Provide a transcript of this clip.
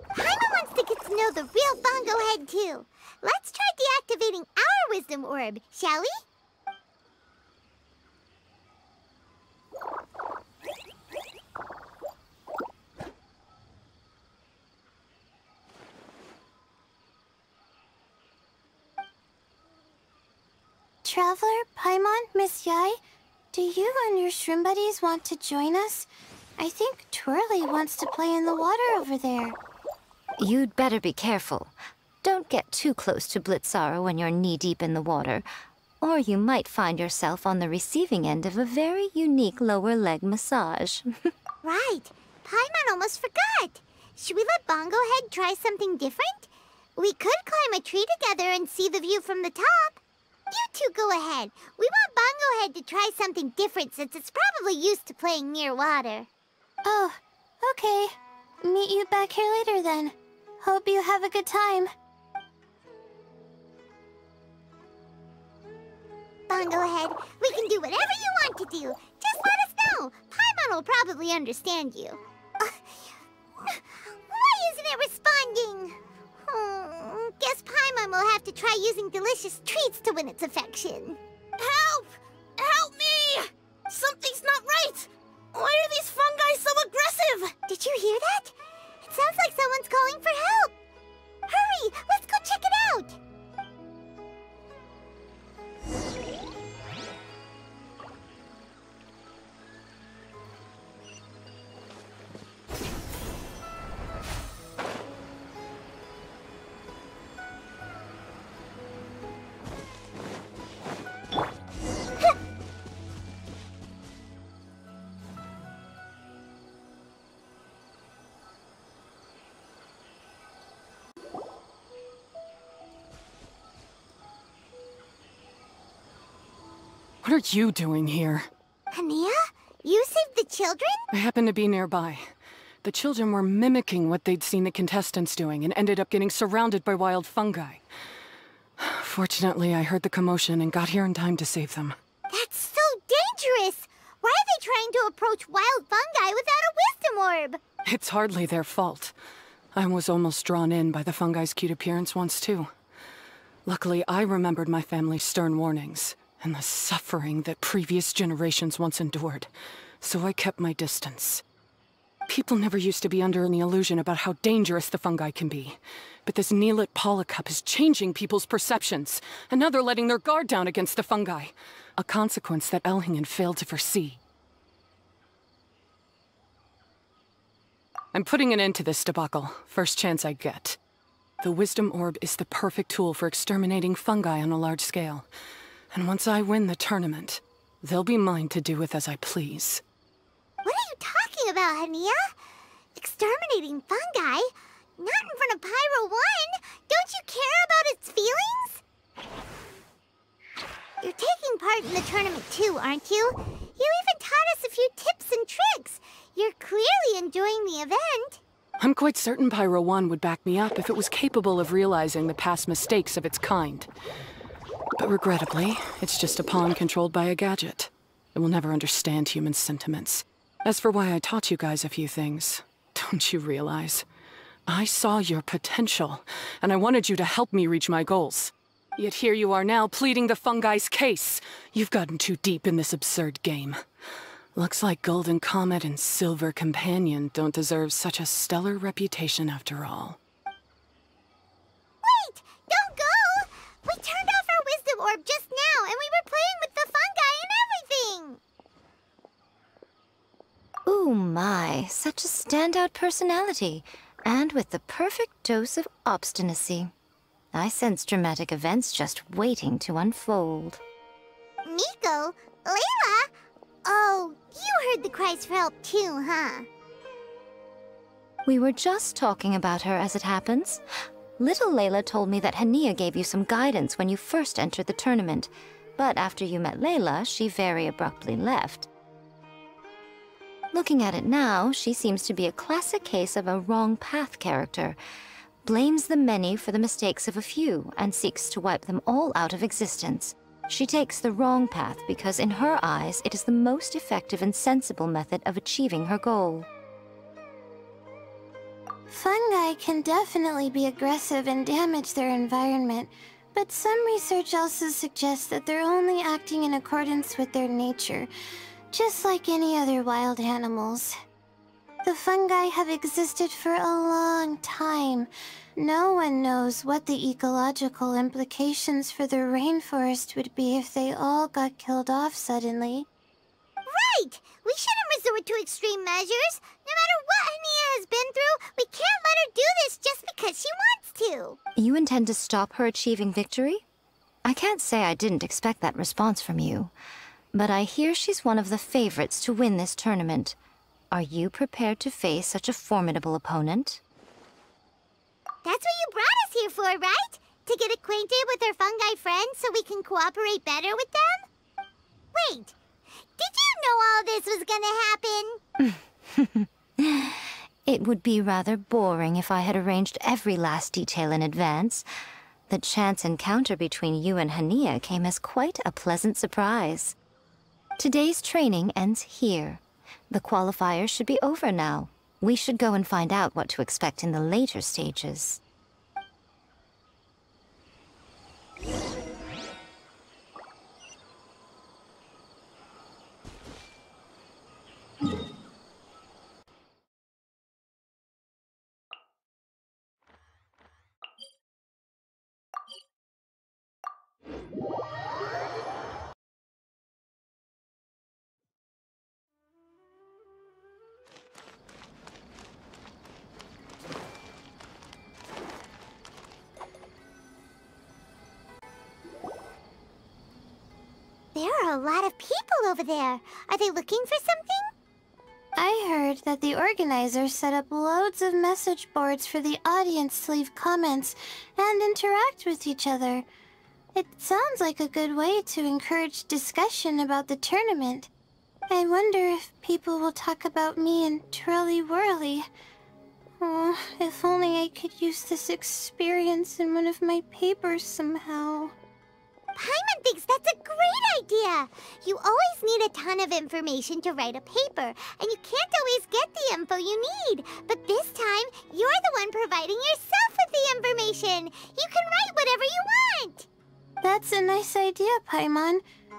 Paimon wants to get to know the real Bongo Head, too. Let's try deactivating our Wisdom Orb, shall we? Traveler, Paimon, Miss Yae, do you and your shrimp buddies want to join us? I think Twirly wants to play in the water over there. You'd better be careful. Don't get too close to Blitzara when you're knee-deep in the water, or you might find yourself on the receiving end of a very unique lower leg massage. right. Paimon almost forgot. Should we let Bongo Head try something different? We could climb a tree together and see the view from the top. You two go ahead. We want Bongo Head to try something different since it's probably used to playing near water. Oh, okay. Meet you back here later then. Hope you have a good time. Bongo Head, we can do whatever you want to do. Just let us know. Paimon will probably understand you. Uh, why isn't it responding? Hmm, guess Paimon will have to try using delicious treats to win its affection. Help! Help me! Something's not right! Why are these fungi so aggressive? Did you hear that? It sounds like someone's calling for help. What are you doing here? Hania? You saved the children? I happened to be nearby. The children were mimicking what they'd seen the contestants doing and ended up getting surrounded by wild fungi. Fortunately, I heard the commotion and got here in time to save them. That's so dangerous! Why are they trying to approach wild fungi without a wisdom orb? It's hardly their fault. I was almost drawn in by the fungi's cute appearance once, too. Luckily, I remembered my family's stern warnings and the suffering that previous generations once endured, so I kept my distance. People never used to be under any illusion about how dangerous the fungi can be. But this Nilotpala Cup is changing people's perceptions, and now they're letting their guard down against the fungi. A consequence that Elhingen failed to foresee. I'm putting an end to this debacle, first chance I get. The Wisdom Orb is the perfect tool for exterminating fungi on a large scale. And once I win the tournament, they'll be mine to do with as I please. What are you talking about, Hania? Exterminating fungi? Not in front of Pyro 1! Don't you care about its feelings? You're taking part in the tournament too, aren't you? You even taught us a few tips and tricks. You're clearly enjoying the event. I'm quite certain Pyro 1 would back me up if it was capable of realizing the past mistakes of its kind. But regrettably, it's just a pawn controlled by a gadget. It will never understand human sentiments. As for why I taught you guys a few things, don't you realize? I saw your potential, and I wanted you to help me reach my goals. Yet here you are now pleading the fungi's case. You've gotten too deep in this absurd game. Looks like Golden Comet and Silver Companion don't deserve such a stellar reputation after all. Wait! Don't go! We turned off our wisdom orb just now, and we were playing with the fungi and everything! Ooh my, such a standout personality, and with the perfect dose of obstinacy. I sense dramatic events just waiting to unfold. Miko? Layla? Oh, you heard the cries for help too, huh? We were just talking about her as it happens. Little Layla told me that Hania gave you some guidance when you first entered the tournament, but after you met Layla, she very abruptly left. Looking at it now, she seems to be a classic case of a wrong path character. Blames the many for the mistakes of a few and seeks to wipe them all out of existence. She takes the wrong path because in her eyes it is the most effective and sensible method of achieving her goal. Fungi can definitely be aggressive and damage their environment, but some research also suggests that they're only acting in accordance with their nature, just like any other wild animals. The fungi have existed for a long time. No one knows what the ecological implications for the rainforest would be if they all got killed off suddenly. Right! We shouldn't resort to extreme measures. No matter what Hania has been through, we can't let her do this just because she wants to. You intend to stop her achieving victory? I can't say I didn't expect that response from you, but I hear she's one of the favorites to win this tournament. Are you prepared to face such a formidable opponent? That's what you brought us here for, right? To get acquainted with our fungi friends so we can cooperate better with them? Wait, did you know all this was gonna happen? it would be rather boring if I had arranged every last detail in advance. The chance encounter between you and Hania came as quite a pleasant surprise. Today's training ends here. The qualifiers should be over now. We should go and find out what to expect in the later stages. Over there. Are they looking for something? I heard that the organizers set up loads of message boards for the audience to leave comments and interact with each other. It sounds like a good way to encourage discussion about the tournament. I wonder if people will talk about me and Twirly Whirly. Oh, if only I could use this experience in one of my papers somehow. Paimon thinks that's a great idea. You always need a ton of information to write a paper, and you can't always get the info you need. But this time, you're the one providing yourself with the information. You can write whatever you want. That's a nice idea, Paimon.